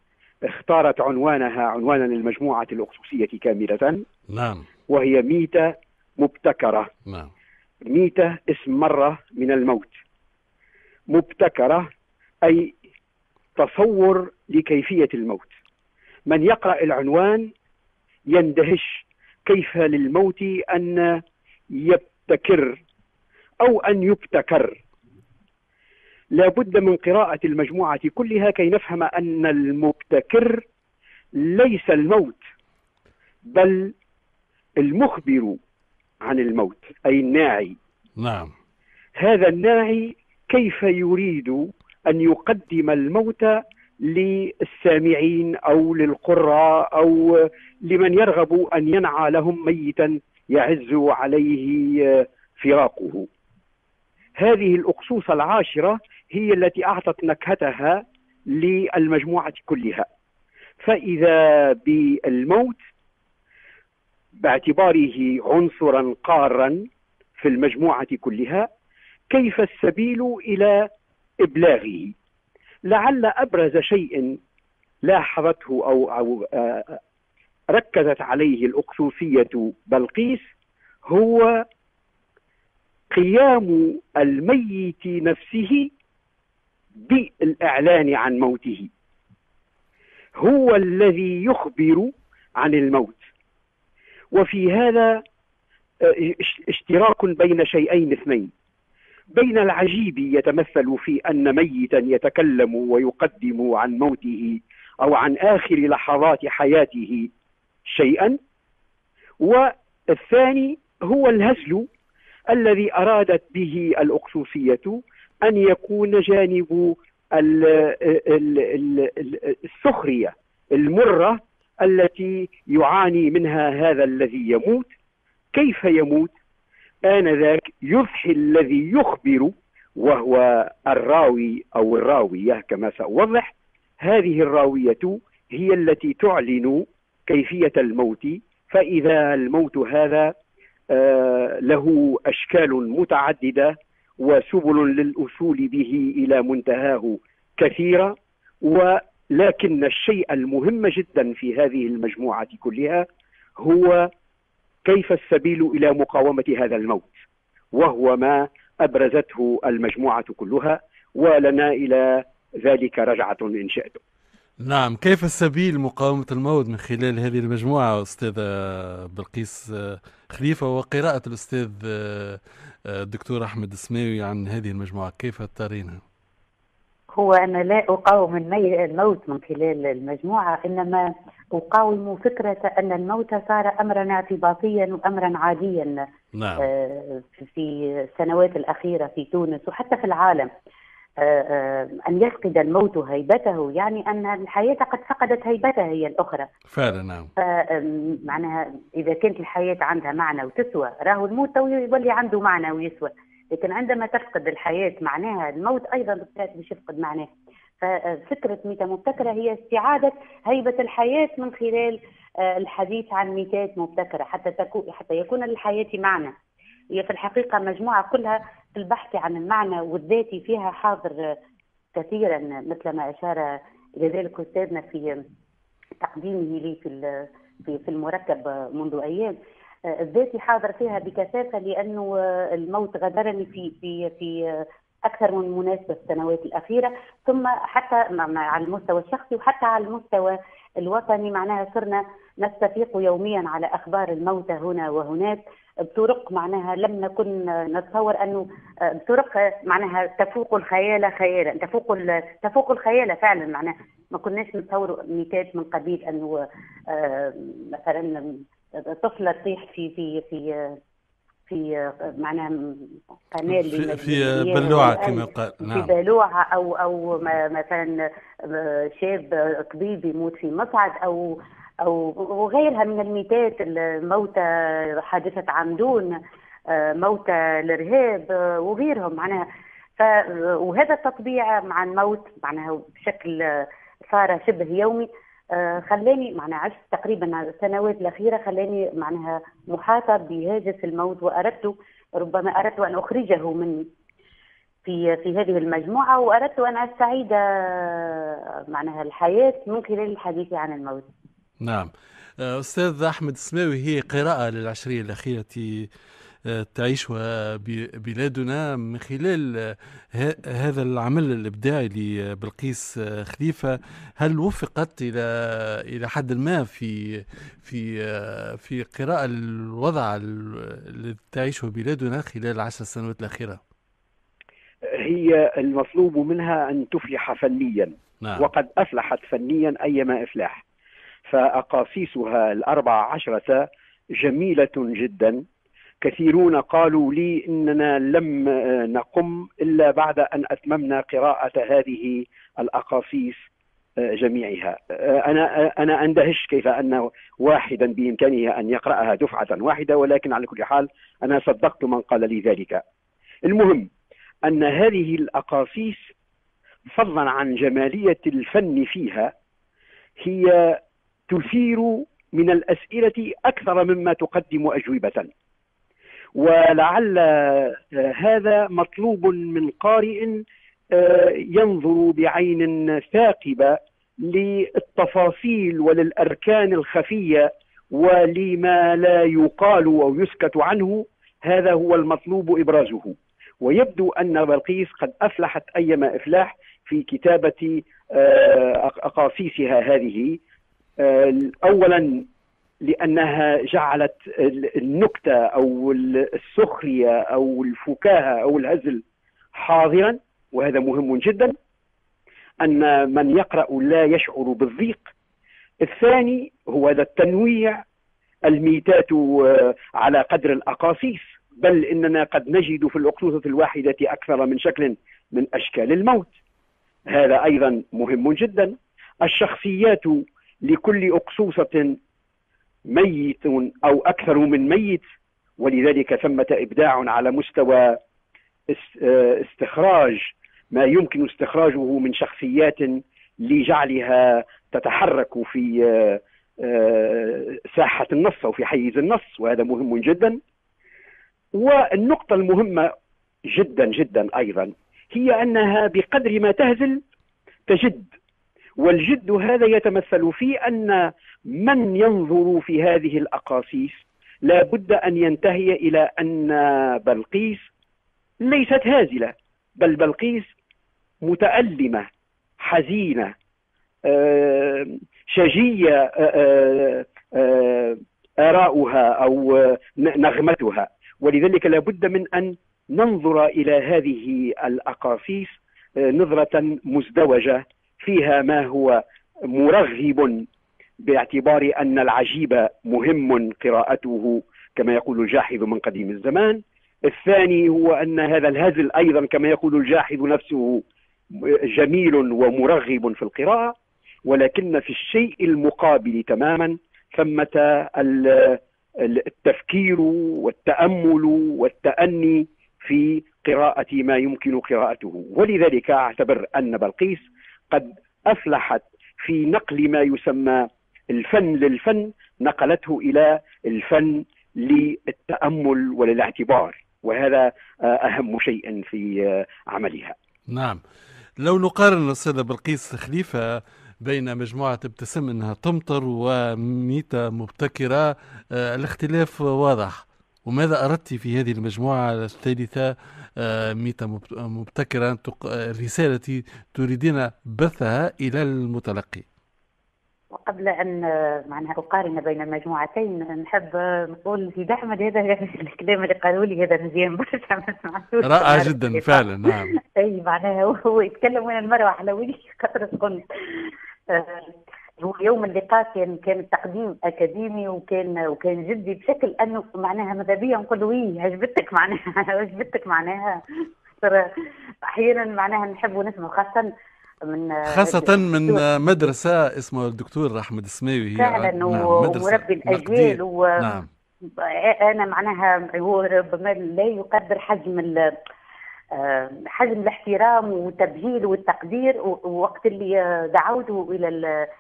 اختارت عنوانها عنوانا للمجموعة الأقصوصية كاملة. نعم. وهي ميتة مبتكرة. نعم. ميتة اسم مرة من الموت. مبتكرة أي تصور لكيفية الموت. من يقرأ العنوان يندهش كيف للموت أن يب يبتكر أو أن يبتكر. لا بد من قراءة المجموعة كلها كي نفهم أن المبتكر ليس الموت بل المخبر عن الموت أي الناعي. نعم. هذا الناعي كيف يريد أن يقدم الموت للسامعين أو للقراء أو لمن يرغب أن ينعى لهم ميتا؟ يعز عليه آه، فراقه. هذه الأقصوصة العاشرة هي التي أعطت نكهتها للمجموعة كلها. فإذا بالموت باعتباره عنصرا قارا في المجموعة كلها كيف السبيل إلى إبلاغه؟ لعل أبرز شيء لاحظته أو, أو آه، ركزت عليه الأقصوصية بلقيس هو قيام الميت نفسه بالإعلان عن موته. هو الذي يخبر عن الموت. وفي هذا آه، اشتراك بين شيئين اثنين. بين العجيب يتمثل في أن ميتا يتكلم ويقدم عن موته أو عن آخر لحظات حياته شيئا. والثاني هو الهزل الذي أرادت به الأقصوصية أن يكون جانب السخرية المرة التي يعاني منها هذا الذي يموت. كيف يموت؟ آنذاك يضحي الذي يخبر وهو الراوي أو الراوية كما سأوضح. هذه الراوية هي التي تعلن كيفية الموت فإذا الموت هذا آه، له أشكال متعددة وسبل للأصول به إلى منتهاه كثيرة ولكن الشيء المهم جدا في هذه المجموعة كلها هو كيف السبيل إلى مقاومة هذا الموت وهو ما أبرزته المجموعة كلها ولنا إلى ذلك رجعة إن شئتم. نعم كيف السبيل مقاومة الموت من خلال هذه المجموعة أستاذة بلقيس خليفة وقراءة الأستاذ الدكتور أحمد السماوي عن هذه المجموعة كيف ترينها؟ هو أنا لا أقاوم الموت من خلال المجموعة إنما أقاوم فكرة أن الموت صار أمرا اعتباطيا وأمرا عاديا نعم. آه، في السنوات الأخيرة في تونس وحتى في العالم أن يفقد الموت هيبته يعني أن الحياة قد فقدت هيبتها هي الأخرى. فعلا نعم. معناها إذا كانت الحياة عندها معنى وتسوى راهو الموت يولي عنده معنى ويسوى. لكن عندما تفقد الحياة معناها الموت أيضا باش يفقد معناه. ففكرة ميتة مبتكرة هي استعادة هيبة الحياة من خلال آه، الحديث عن ميتات مبتكرة حتى تكون حتى يكون للحياة معنى. هي في الحقيقة مجموعة كلها البحث عن المعنى والذاتي فيها حاضر كثيرا مثل ما أشار إلى ذلك أستاذنا في تقديمه لي في في المركب منذ أيام. آه، الذاتي حاضر فيها بكثافة لأنه الموت غادرني في في في أكثر من مناسبة في السنوات الأخيرة ثم حتى على المستوى الشخصي وحتى على المستوى الوطني. معناها صرنا نستفيق يوميا على أخبار الموتى هنا وهناك. بطرق معناها لم نكن نتصور أنه بطرق معناها تفوق الخيال خيالا تفوق تفوق الخيال فعلا معناها ما كناش نتصور ميتات من قبيل أنه آه، مثلا طفله تطيح في في في في معناها قناة في, في بلوعة كما قال. نعم. في بلوعة أو أو مثلا شاب طبيب يموت في مصعد أو أو وغيرها من الميتات الموتى حادثة عمدون موتى الإرهاب وغيرهم معناها. وهذا التطبيع مع الموت معناها بشكل صار شبه يومي. آه، خلاني معناها عشت تقريبا السنوات الأخيرة خلاني معناها محاطة بهاجس الموت وأردت ربما أردت أن أخرجه من في في هذه المجموعة وأردت أن أستعيد آه، معناها الحياة من خلال الحديث عن الموت. نعم آه، أستاذ أحمد السماوي هي قراءة للعشرية الأخيرة تعيشها بلادنا من خلال هذا العمل الإبداعي لبلقيس خليفة هل وفقت إلى إلى حد ما في في في قراءة الوضع الذي تعيشه بلادنا خلال العشر سنوات الأخيرة؟ هي المطلوب منها أن تفلح فنيا نعم. وقد أفلحت فنيا أيما إفلاح فأقاصيصها الأربع عشرة جميلة جدا. كثيرون قالوا لي إننا لم نقم إلا بعد أن أتممنا قراءة هذه الاقاصيص جميعها. أنا أنا أندهش كيف أن واحدا بإمكانه أن يقرأها دفعة واحدة ولكن على كل حال أنا صدقت من قال لي ذلك. المهم أن هذه الاقاصيص فضلا عن جمالية الفن فيها هي تثير من الأسئلة أكثر مما تقدم أجوبة. ولعل آه، هذا مطلوب من قارئ آه، ينظر بعين ثاقبة للتفاصيل وللأركان الخفية ولما لا يقال أو يسكت عنه. هذا هو المطلوب إبرازه. ويبدو أن بلقيس قد أفلحت ايما إفلاح في كتابة آه، اقاصيصها هذه. اولا لأنها جعلت النكتة أو السخرية أو الفكاهة أو الهزل حاضرا وهذا مهم جدا أن من يقرأ لا يشعر بالضيق. الثاني هو هذا التنويع الميتات على قدر الأقاصيص. بل إننا قد نجد في الأقصوصة الواحدة أكثر من شكل من أشكال الموت. هذا أيضا مهم جدا. الشخصيات لكل أقصوصة ميت أو أكثر من ميت ولذلك ثمة إبداع على مستوى استخراج ما يمكن استخراجه من شخصيات لجعلها تتحرك في ساحة النص أو في حيز النص وهذا مهم جدا. والنقطة المهمة جدا جدا أيضا هي أنها بقدر ما تهزل تجد والجد هذا يتمثل في أن من ينظر في هذه الأقاصيص لا بد أن ينتهي إلى أن بلقيس ليست هازلة بل بلقيس متألمة حزينة آه، شجية آه، آه، آراؤها أو نغمتها. ولذلك لا بد من أن ننظر إلى هذه الأقاصيص نظرة مزدوجة. فيها ما هو مرغب باعتبار أن العجيب مهم قراءته كما يقول الجاحظ من قديم الزمان. الثاني هو أن هذا الهزل أيضا كما يقول الجاحظ نفسه جميل ومرغب في القراءة ولكن في الشيء المقابل تماما ثمة التفكير والتأمل والتأني في قراءة ما يمكن قراءته. ولذلك أعتبر أن بلقيس قد أفلحت في نقل ما يسمى الفن للفن نقلته إلى الفن للتأمل وللاعتبار وهذا أهم شيء في عملها. نعم. لو نقارن أستاذة بلقيس خليفة بين مجموعة ابتسم أنها تمطر وميتة مبتكرة آه، الاختلاف واضح. وماذا أردت في هذه المجموعة الثالثة؟ آه، ميتة مبتكرة رسالة تريدين بثها إلى المتلقي. وقبل أن معناها أقارن بين المجموعتين نحب نقول سيدي احمد هذا الكلام اللي قالوا لي هذا مزيان برشا ما سمعتوش رائع جدا فعلا نعم. أي معناها هو يتكلم وين المروه على خاطر سخنت آه، هو يوم اللقاء كان كان تقديم أكاديمي وكان وكان جدي بشكل أنه معناها ماذا بيا نقول وي عجبتك معناها؟ عجبتك معناها؟ أحيانا معناها نحب ونسمع خاصة من خاصة من مدرسة اسمها الدكتور أحمد السماوي فعلا نعم ومربي الأجيال و... نعم. أنا معناها هو ربما لا يقدر حجم آه، حجم الاحترام والتبجيل والتقدير ووقت اللي دعوته إلى